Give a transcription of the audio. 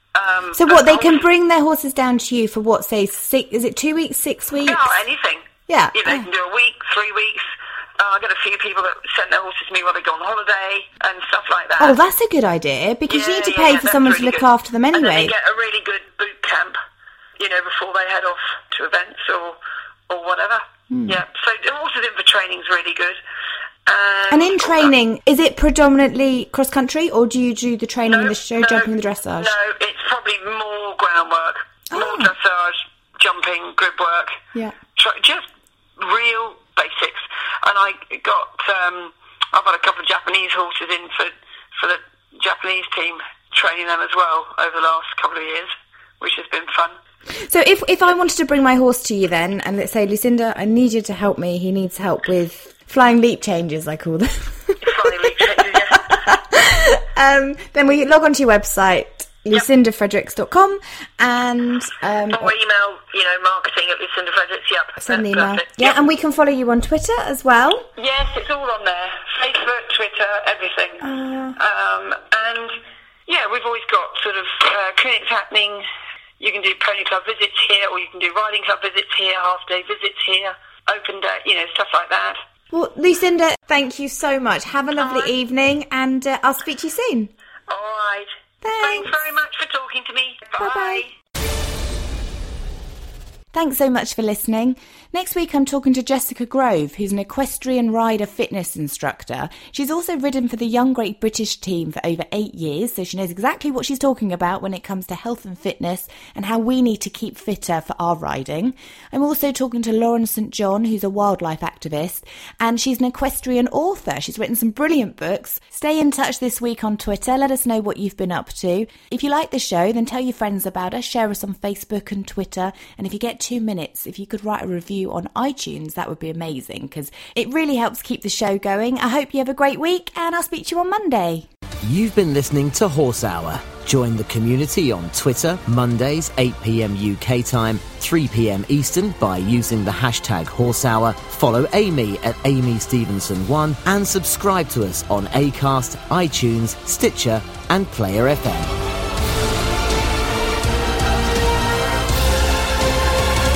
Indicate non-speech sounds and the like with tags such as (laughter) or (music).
Um, So what they can bring their horses down to you for what? Say six? Is it two weeks? Six weeks? No, anything. Yeah. You know, they can do a week, three weeks. Uh, I got a few people that send their horses to me while they go on holiday and stuff like that. Oh, that's a good idea because you need to pay yeah, for someone to look good. after them And anyway. they get a really good boot camp, you know, before they head off to events or or whatever. Hmm. Yeah, so the horses in for training is really good. And, And in training, is it predominantly cross country, or do you do the training No, in the show no, jumping, and the dressage? No, it's probably more groundwork, more Oh. dressage, jumping, grip work. Yeah. Just real basics. And I got, um, I've got a couple of Japanese horses in for for the Japanese team, training them as well over the last couple of years, which has been fun. So if if I wanted to bring my horse to you then, and let's say Lucinda, I need you to help me. He needs help with flying leap changes, I call them. Flying leap changes, yeah. (laughs) um, then we log onto your website, lucindafredericks.com, and um, Or email, you know, marketing at Lucinda Fredericks. Yep. send an that's email. perfect. Yeah, Yep. and we can follow you on Twitter as well. Yes, it's all on there. Facebook, Twitter, everything. Uh. Um, and yeah, we've always got sort of uh, clinics happening You can do pony club visits here, or you can do riding club visits here, half day visits here, open day, you know, stuff like that. Well, Lucinda, thank you so much. Have a lovely evening, and uh, I'll speak to you soon. All right. Thanks. very much for talking to me. Bye-bye. Thanks so much for listening. Next week, I'm talking to Jessica Grove, who's an equestrian rider fitness instructor. She's also ridden for the Young Great British team for over eight years, so she knows exactly what she's talking about when it comes to health and fitness and how we need to keep fitter for our riding. I'm also talking to Lauren St. John, who's a wildlife activist, and she's an equestrian author. She's written some brilliant books. Stay in touch this week on Twitter. Let us know what you've been up to. If you like the show, then tell your friends about us. Share us on Facebook and Twitter. And if you get two minutes, if you could write a review on iTunes, that would be amazing because it really helps keep the show going. I hope you have a great week, and I'll speak to you on Monday. You've been listening to Horse Hour. Join the community on Twitter, Mondays, 8 pm UK time, 3 pm Eastern by using the hashtag Horse Hour. Follow Amy at Amy Stevenson1 and subscribe to us on Acast, iTunes, Stitcher, and Player FM.